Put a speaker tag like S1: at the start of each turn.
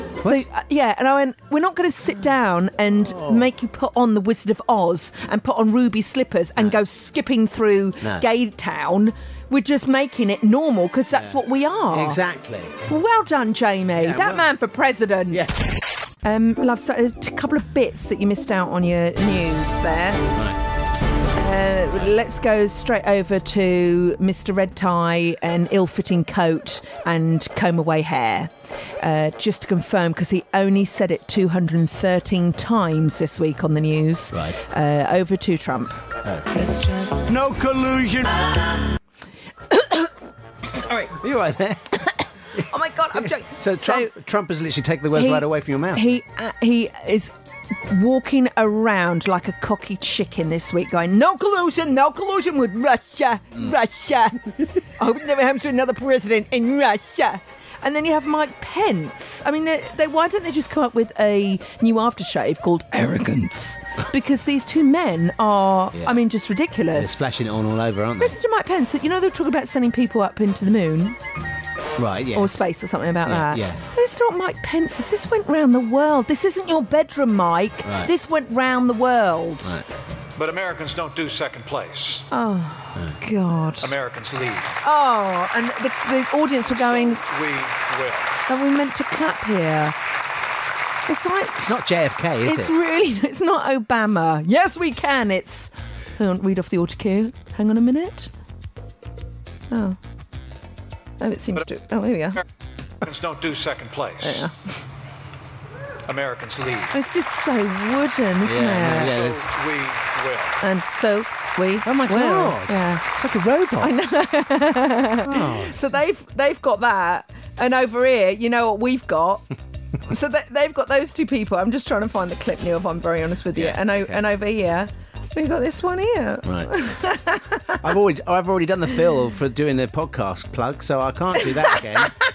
S1: So, uh, yeah, and I went, we're not going to sit down and
S2: Oh.
S1: make you put on the Wizard of Oz and put on ruby slippers and go skipping through
S2: No.
S1: gay town. We're just making it normal because that's what we are.
S2: Oh. Exactly.
S1: Well done, Jamie. that
S2: well-
S1: man for president.
S2: Yeah.
S1: Um, love, so there's a couple of bits that you missed out on your news there. Uh, let's go straight over to Mr. Red Tie and ill fitting coat and comb away hair. Uh, just to confirm, because he only said it 213 times this week on the news.
S2: Right.
S1: Uh, over to Trump.
S3: No collusion.
S2: Are you all right there?
S1: Oh my God, I'm joking.
S2: So Trump, Trump has literally taken the words right away from your mouth.
S1: He uh, he is walking around like a cocky chicken this week, going no collusion, no collusion with Russia,
S2: Mm.
S1: Russia. I hope it never happens to another president in Russia. And then you have Mike Pence. I mean, they, they, why don't they just come up with a new aftershave called Arrogance? Because these two men are, I mean, just
S2: They're
S1: ridiculous.
S2: splashing it on all over, aren't they?
S1: Message to Mike Pence that you know they're talking about sending people up into the moon
S2: Right, yeah.
S1: or space or something about
S2: Yeah,
S1: that.
S2: yeah.
S1: This not Mike Pence's. This went round the world. This isn't your bedroom, Mike.
S2: Right.
S1: This went round the world. Oh,
S2: Right.
S4: But Americans don't do second place.
S1: God.
S4: Americans lead.
S1: Oh, and the, the audience were going,
S4: We will.
S1: are we meant to clap here? It's like,
S2: It's not JFK, is
S1: it's
S2: it?
S1: really, it's not Obama. Yes, we can. It's, hang on, read off the auto cue. Hang on a minute. Oh. Oh, it seems to. Oh, there we go.
S4: Americans don't do second place.
S1: Yeah.
S4: Americans lead.
S1: It's just so wooden, isn't
S2: Yeah, yeah.
S1: it?
S4: So
S2: there's-
S4: we will.
S1: And so we.
S2: Oh my
S1: will.
S2: god.
S1: Yeah.
S2: It's like a robot. I know.
S1: So they've they've got that, and over here, you know what we've got. so they, they've got those two people. I'm just trying to find the clip now, if I'm very honest with you.
S2: Yeah,
S1: and o-
S2: okay.
S1: and over here, we've got this one here.
S2: Right. I've already I've already done the fill for doing the podcast plug, so I can't do that again.